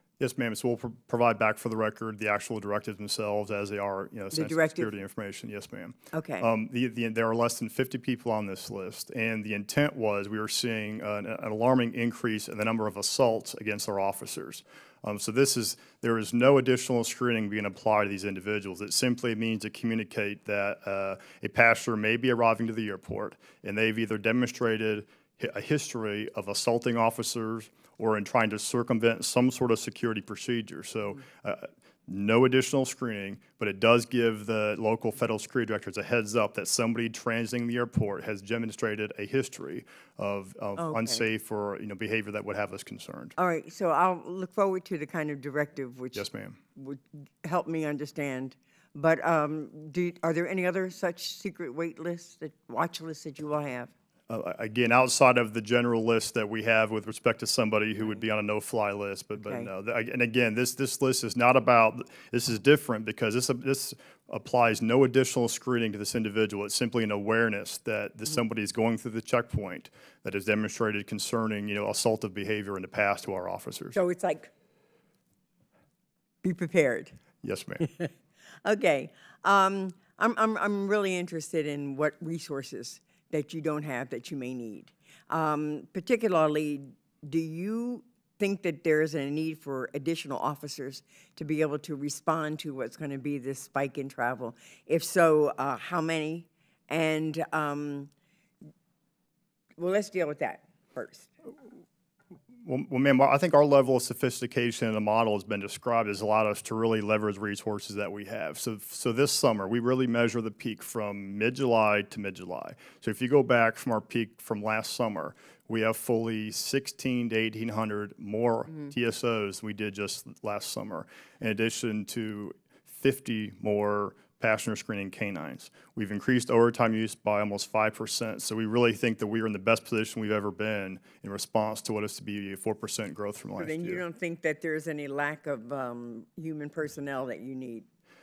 Yes, ma'am. So we'll pro- provide back for the record the actual directives themselves as they are, you know, sensitive security information. Yes, ma'am. Okay. Um, the, the, there are less than 50 people on this list, and the intent was we were seeing an, an alarming increase in the number of assaults against our officers. Um, so this is there is no additional screening being applied to these individuals. It simply means to communicate that uh, a passenger may be arriving to the airport, and they've either demonstrated a history of assaulting officers or in trying to circumvent some sort of security procedure. So uh, no additional screening, but it does give the local federal security directors a heads up that somebody transiting the airport has demonstrated a history of, of Okay. unsafe or, you know, behavior that would have us concerned. All right, so I'll look forward to the kind of directive which Yes, ma'am. would help me understand. But um, do, are there any other such secret wait lists, that, watch lists that you will have? Uh, again, outside of the general list that we have with respect to somebody who would be on a no-fly list, but, but Okay. no. th- And again, this, this list is not about, this is different because this, this applies no additional screening to this individual. It's simply an awareness that this somebody is going through the checkpoint that has demonstrated concerning, you know, assaultive behavior in the past to our officers. So it's like, be prepared. Yes, ma'am. Okay. Um, I'm, I'm, I'm really interested in what resources that you don't have that you may need. Um, particularly, do you think that there is a need for additional officers to be able to respond to what's going to be this spike in travel? If so, uh, how many? And, um, well, let's deal with that first. Well, well, ma'am, I think our level of sophistication in the model has been described has allowed us to really leverage resources that we have. So, so this summer, we really measure the peak from mid-July to mid-July. So if you go back from our peak from last summer, we have fully 16 to 1,800 more mm-hmm. TSOs than we did just last summer, in addition to 50 more passenger screening canines. We've increased overtime use by almost 5%, so we really think that we are in the best position we've ever been in response to what is to be a 4% growth from last year. Then you year. don't think that there's any lack of um, human personnel that you need